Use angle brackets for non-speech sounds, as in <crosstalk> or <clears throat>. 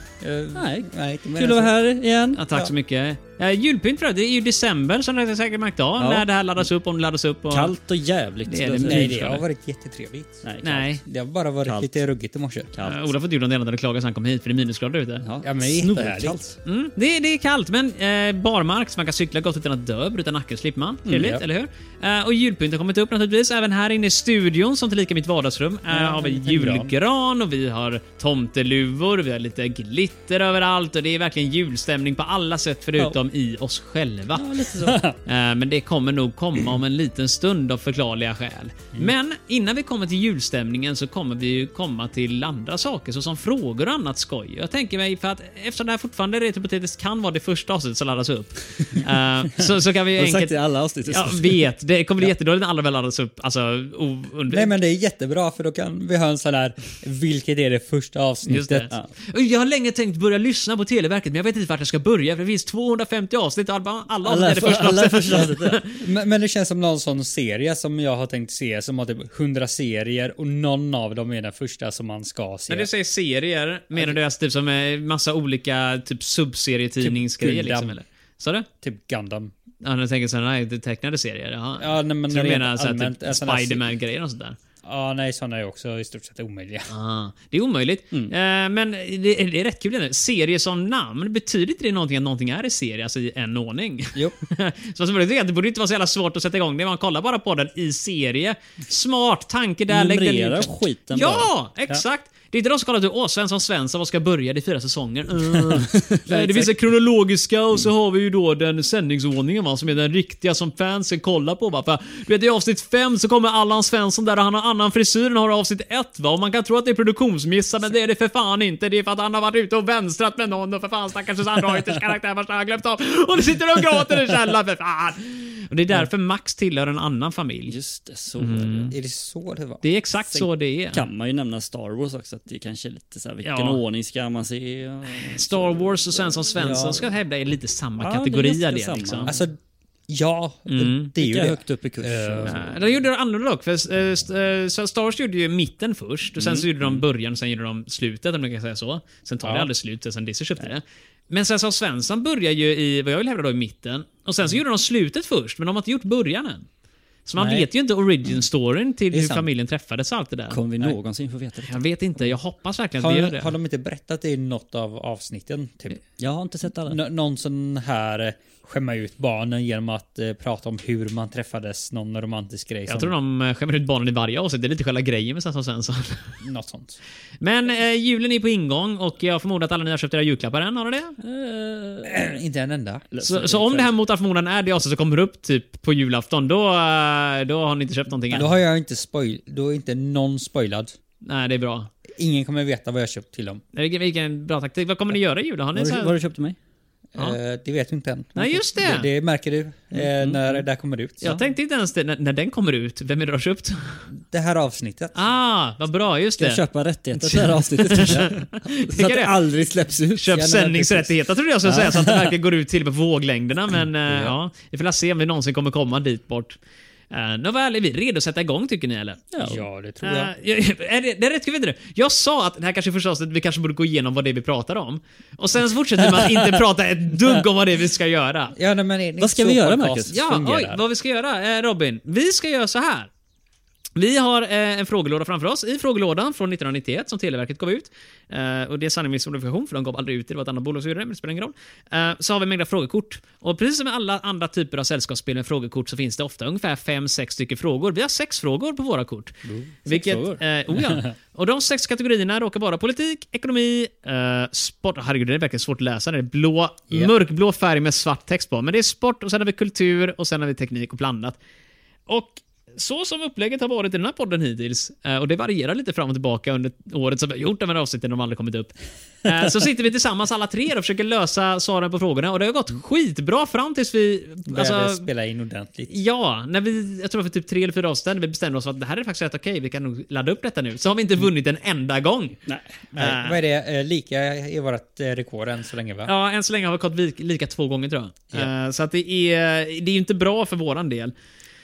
Eh, Nej. nej, inte mer Kul än att vara så. här igen. Ja, tack så mycket. Eh, julpynt för övrigt, det är ju december som ni säkert märkt av. Ja. När det här laddas upp, om det laddas upp. Och... Kallt och jävligt. Det är det. Nej, Kul det för har dig. varit jättetrevligt. Nej. kallt. Nej. Det har bara varit Kallt. lite ruggigt i morse. Kallt. Eh, Ola får gjorde något elände och klagade så han kom hit för det är minusgrader ute. Ja, Ja, men snorkallt. jättehärligt. Mm, det, det är kallt, men eh, barmark så man kan cykla gott utan att dö, bryta nacken slipper man. Trevligt, ja. eller hur? Eh, och julpynt har kommit upp naturligtvis. Även här inne i studion, som tillika mitt vardagsrum, eh, har vi en julgran och vi har tomteluvor, vi har lite glitter överallt och det är verkligen julstämning på alla sätt förutom i oss själva. <laughs> Eh, Men det kommer nog komma om en liten stund av förklarliga skäl. Mm. Men innan vi kommer till julstämningen så kommer vi ju komma till andra saker såsom frågor och annat skoj. Jag tänker mig, för att eftersom det här fortfarande rent hypotetiskt kan vara det första avsnittet som laddas <laughs> upp. eh, så, så kan vi ju Har du sagt enkelt... det i alla avsnitt? Jag <laughs> vet, det kommer bli jättedåligt när alla väl laddas upp. Alltså, o- und- Nej men det är jättebra för då kan vi ha en sån här Vilket är det första Just det. avsnittet? Och Jag har länge tänkt börja lyssna på Televerket men jag vet inte vart jag ska börja för det finns 250 avsnitt och alla, alla avsnitt är det första alla avsnittet. första avsnittet. <laughs> Men, men det känns som någon sån serie som jag har tänkt se som har typ 100 serier och någon av dem är den första som man ska se. När du säger serier, menar du alltså typ som eh, massa olika typ subserietidningsgrejer Typ liksom Gundam. eller? Sa du? Typ Gundam. Ja, när jag tänker sådana här tecknade serier. Jaha. Ja, nej, men Så du rent menar såhär, allmänt, alltså, typ en sån här se- Spiderman-grejer och sånt där? Ja, nej såna är också i stort sett omöjliga. Ah, det är omöjligt. Eh, men det, det är rätt kul. ändå. Serie som namn, betyder inte det någonting att någonting är i serie, alltså i en ordning? <laughs> Jo. <laughs> så som det, det borde inte vara så jävla svårt att sätta igång det. Man kollar bara på den i serie. Smart tanke där. lägg den in. Numrera skiten bara. Ja, exakt! Det är inte de som kollar typ, åh, Svensson Svensson, vad ska börja? Det är fyra säsonger. Uh. Nej, det finns den kronologiska och så har vi ju då den sändningsordningen va, som är den riktiga som fansen kollar på. Va? För, du vet, I avsnitt 5 så kommer Allan Svensson där och han har annan frisyr än har i avsnitt 1. Va? Och man kan tro att det är produktionsmissar, men det är det för fan inte. Det är för att han har varit ute och vänstrat med någon och för fan stackars Susanne Reuters karaktär vars han har glömt av. Och nu sitter de och gråter i källaren för fan. Och det är därför Max tillhör en annan familj. Just det, så Mhm. var det. Är det så det var? Det är exakt så det är. kan man ju nämna Star Wars också, att det kanske är lite såhär, vilken Ja. ordning ska man se? Och... Star Wars och Svensson Svensson Ja. ska jag hävda är lite samma Ja, det är kategori ganska av det. samma. Liksom. Alltså, ja. Mm. Det är ju Vilka det. högt upp i kurs? Eh, Nej, De gjorde det annorlunda dock. För, eh, st- eh, så Star Wars gjorde ju mitten först, och sen Mm. så gjorde de början, och sen gjorde de slutet om man kan säga så. Sen tar det aldrig slut, sen Disney köpte det. Men sen så Svensson börjar ju i, vad jag vill hävda då, i mitten. Och Mm. sen så gjorde de slutet först, men de har inte gjort början än. Så man Nej. vet ju inte origin storyn till Det är hur sant. familjen träffades och allt det där. Kommer vi någonsin få veta det? Jag vet inte, jag hoppas verkligen att vi gör Har, det. har de inte berättat det i något av avsnitten? Typ? Jag har inte sett alla. N- någon sån här eh, skämma ut barnen genom att eh, prata om hur man träffades, någon romantisk grej. Jag tror de eh, skämmer ut barnen i varje avsnitt. Det är lite själva grejen med Svensson Svensson. Något sånt. Men eh, julen är på ingång och jag förmodar att alla ni har köpt era julklappar än, har ni det? <clears throat> inte en enda. Så, så om det här mot all förmodan är det avsnitt som kommer upp typ på julafton, då, eh, då har ni inte köpt någonting Då än? har jag inte spoil... Då är inte någon spoilad. Nej, det är bra. Ingen kommer veta vad jag köpt till dem. Vilken, vilken bra taktik. Vad kommer ni göra i jul? Har ni Vad så har här... du- vad har du köpt till mig? Ja. Mm. Eh, det vet vi inte än. Nej, just det. Det, det märker du eh, när det där kommer ut. Jag tänkte inte ens det, när, när den kommer ut. Vem är det du har köpt? <laughs> Det här avsnittet. Ah, vad bra. Just Ska jag det. köpa rättigheter till <laughs> det här avsnittet kanske? Så att det. det aldrig släpps ut. Köp Gärna sändningsrättigheter trodde jag skulle säga, <laughs> så att det verkligen går ut till på våglängderna. Men eh, ja, vi får väl se om vi någonsin kommer komma dit bort. Eh, Nåväl, är vi redo att sätta igång tycker ni eller? Ja, det tror jag. Eh, <laughs> är det, det är rätt kul, vet du. Jag sa att det här kanske är första avsnittet vi kanske borde gå igenom vad det är vi pratar om. Och sen så fortsätter vi med <laughs> att inte prata ett dugg om vad det är vi ska göra. Ja, nej, men är det Vad ska inte vi så göra, podcast Marcus? Ja, fungerar? oj, vad vi ska göra eh, Robin. Vi ska göra så här. Vi har eh, en frågelåda framför oss. I frågelådan från 1991 som Televerket gav ut. Eh, och Det är sanning med modifikation för de gav aldrig ut det. Det var ett annat bolag som gjorde det, men det spelar ingen roll. Eh, så har vi mängder av frågekort. Och precis som med alla andra typer av sällskapsspel med frågekort så finns det ofta ungefär 5-6 stycken frågor. Vi har sex frågor på våra kort. vilket, eh, frågor. oh ja. Och de sex kategorierna råkar vara politik, ekonomi, eh, sport. Herregud, det är verkligen svårt att läsa. Det är blå, Ja. mörkblå färg med svart text på. Men det är sport, och sen har vi kultur, och sen har vi teknik och blandat. Och så som upplägget har varit i den här podden hittills, eh, och det varierar lite fram och tillbaka under året som vi har gjort de här avsnitten, de har aldrig kommit upp. Eh, Så sitter vi tillsammans alla tre och försöker lösa svaren på frågorna och det har gått skitbra fram tills vi... Började Alltså, spela in ordentligt. Ja, när vi, jag tror för typ tre eller fyra avsnitt, vi bestämde oss för att det här är faktiskt rätt okej, vi kan nog ladda upp detta nu. Så har vi inte vunnit en enda gång. Nej. Nej, Eh. Vad är det? Eh, Lika är vårt eh, rekord än så länge va? Ja, än så länge har vi gått vik- lika två gånger tror jag. Eh, Så att det är det är ju inte bra för våran del.